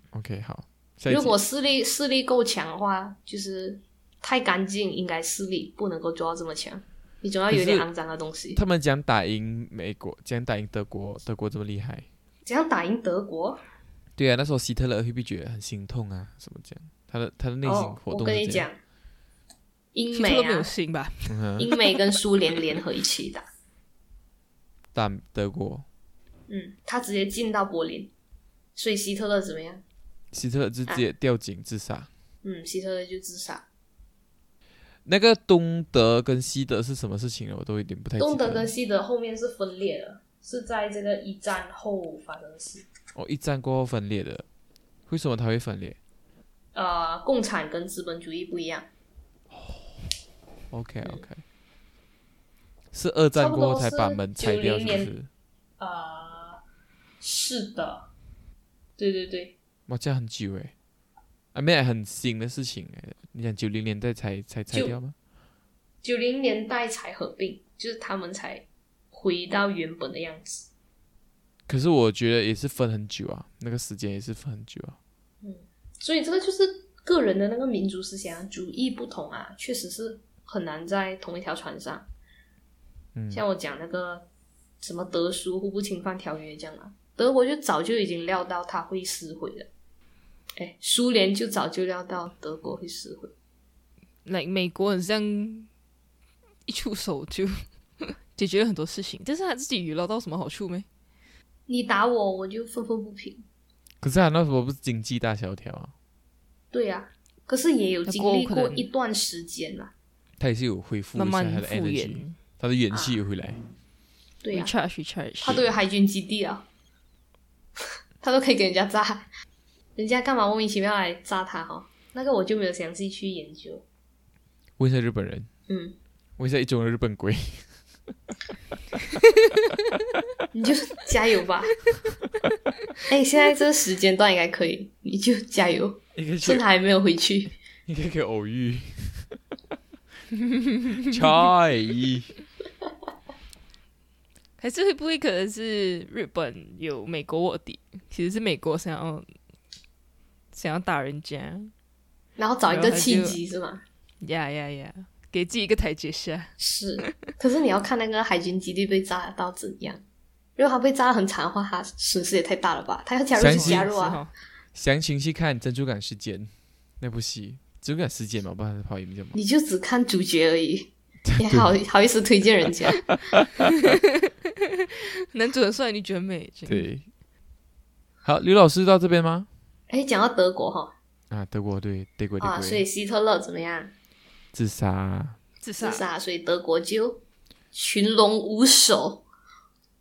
OK 好？下一如集果势力势力够强的话，就是太干净，应该势力不能够做到这么强，你总要有点可是肮脏的东西。他们讲打赢美国，讲打赢德国，德国这么厉害，怎样打赢德国？对啊，那时候希特勒会不会觉得很心痛啊？什么讲？他的他的内心哦，活动、我跟你，讲，英这美个没有啊，心吧？嗯哼英美跟苏联联合一起打，打德国，嗯，他直接进到柏林，所以希特勒怎么样？希特勒就直接哎吊颈自杀。嗯，希特勒就自杀。那个东德跟西德是什么事情了？我都有点不太记得东德跟西德后面是分裂了，是在这个一战后发生的事。哦，一战过后分裂的，为什么它会分裂呃，共产跟资本主义不一样， ？OK OK，、是二战过后才把门拆掉，是不差不多是90是？呃，是的，对对对，哇，这样很久诶。啊，没有很新的事情欸。你讲九零年代才才拆就掉吗？九零年代才合并，就是他们才回到原本的样子。可是我觉得也是分很久啊，那个时间也是分很久啊。所以这个就是个人的那个民族思想主义不同啊，确实是很难在同一条船上。嗯像我讲那个什么德苏互不侵犯条约这样啊，德国就早就已经料到他会撕毁了，哎，苏联就早就料到德国会撕毁。 like 美国很像一出手就 解决了很多事情，但是他自己有捞到什么好处没？你打我，我就愤愤不平。可是啊，那时候不是经济大萧条啊，对呀、可是也有那经过历后可过能一段时间啊啦。它也是有恢复慢一下它的慢复 energy，原它的元气也回来。对啊呀、 ，recharge recharge，他都有海军基地啊， 他都可以给人家炸，人家干嘛莫名其妙来炸他哈、那个我就没有详细去研究。问一下日本人，嗯，问一下一中的日本鬼，你就加油吧。哎、现在这个时间段应该可以，你就加油。应该趁去他还没有回去， 应该可以偶遇。 差异，还是会不会可能是日本有美国卧底，其实是美国想要想要打人家，然后找一然后个他就契机是吗？呀呀呀，给自己一个台阶下。是，可是你要看那个海军基地被炸到怎样。如果他被炸得很惨的话，他损失也太大了吧？他要加入详就细加入啊！哈，详情去看《珍珠港事件》那部戏，《珍珠港事件》嘛，不然跑影叫嘛。你就只看主角而已，你还好好意思推荐 人家？男主很帅，女主很美。真的，对，好，刘老师到这边吗？哎，讲到德国哈、啊，德国对，德国德啊，国、所以希特勒怎么样自杀，自杀自，杀，所以德国就群龙无首，